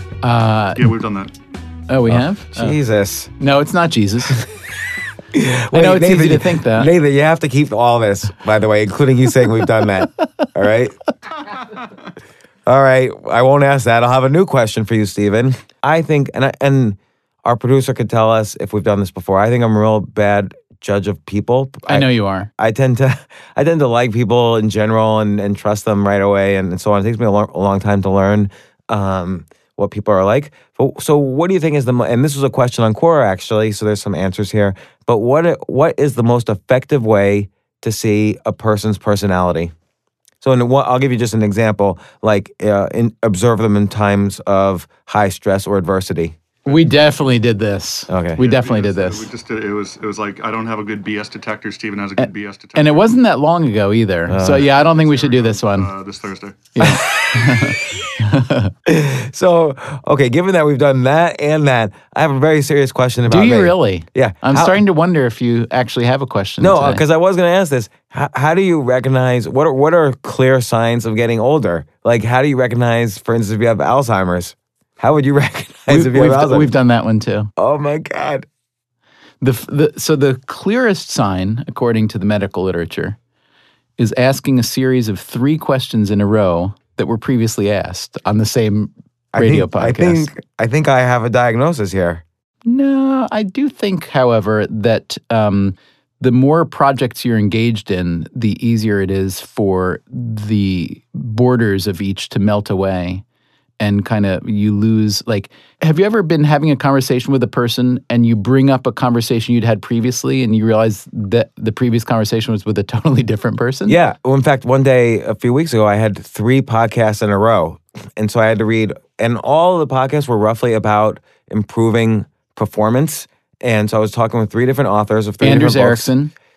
Uh, Yeah, we've done that. oh, we have? Oh. Jesus. No, it's not Jesus. I know it's easy to think that. Nathan, you have to keep all this, by the way, including you saying we've done that. All right? All right. I won't ask that. I'll have a new question for you, Stephen. I think, and I, and our producer could tell us if we've done this before. I think I'm a real bad judge of people. I know you are. I tend to I tend to like people in general and, and trust them right away and, and so on. It takes me a, lo- a long time to learn um, what people are like. So, so what do you think is the and this was a question on Quora actually, so there's some answers here. But what what is the most effective way to see a person's personality? So in what, I'll give you just an example, like uh, in, observe them in times of high stress or adversity. We definitely did this. Okay. We definitely did this. We just did it. was it was like I don't have a good BS detector. Stephen has a good BS detector. And it wasn't that long ago either. so yeah, I don't think we should do this one. uh, this Thursday. Yeah. So okay, given that we've done that and that, I have a very serious question about Do you me. really? Yeah. I'm How- starting to wonder if you actually have a question. No, today. because I was going to ask this. How, how do you recognize what are what are clear signs of getting older? Like, how do you recognize, for instance, if you have Alzheimer's? How would you recognize we, have Alzheimer's? we've done that one too. oh my god! The, the so the clearest sign, according to the medical literature, is asking a series of three questions in a row that were previously asked on the same radio I think, podcast. I think I think I have a diagnosis here. No, I do think, however, that um, the more projects you're engaged in, the easier it is for the borders of each to melt away and kind of you lose. Like, have you ever been having a conversation with a person and you bring up a conversation you'd had previously and you realize that the previous conversation was with a totally different person? Yeah. Well, in fact, one day a few weeks ago, I had three podcasts in a row, and so I had to read, and all the podcasts were roughly about improving performance. And so I was talking with three different authors of three Anders different books. Ericsson,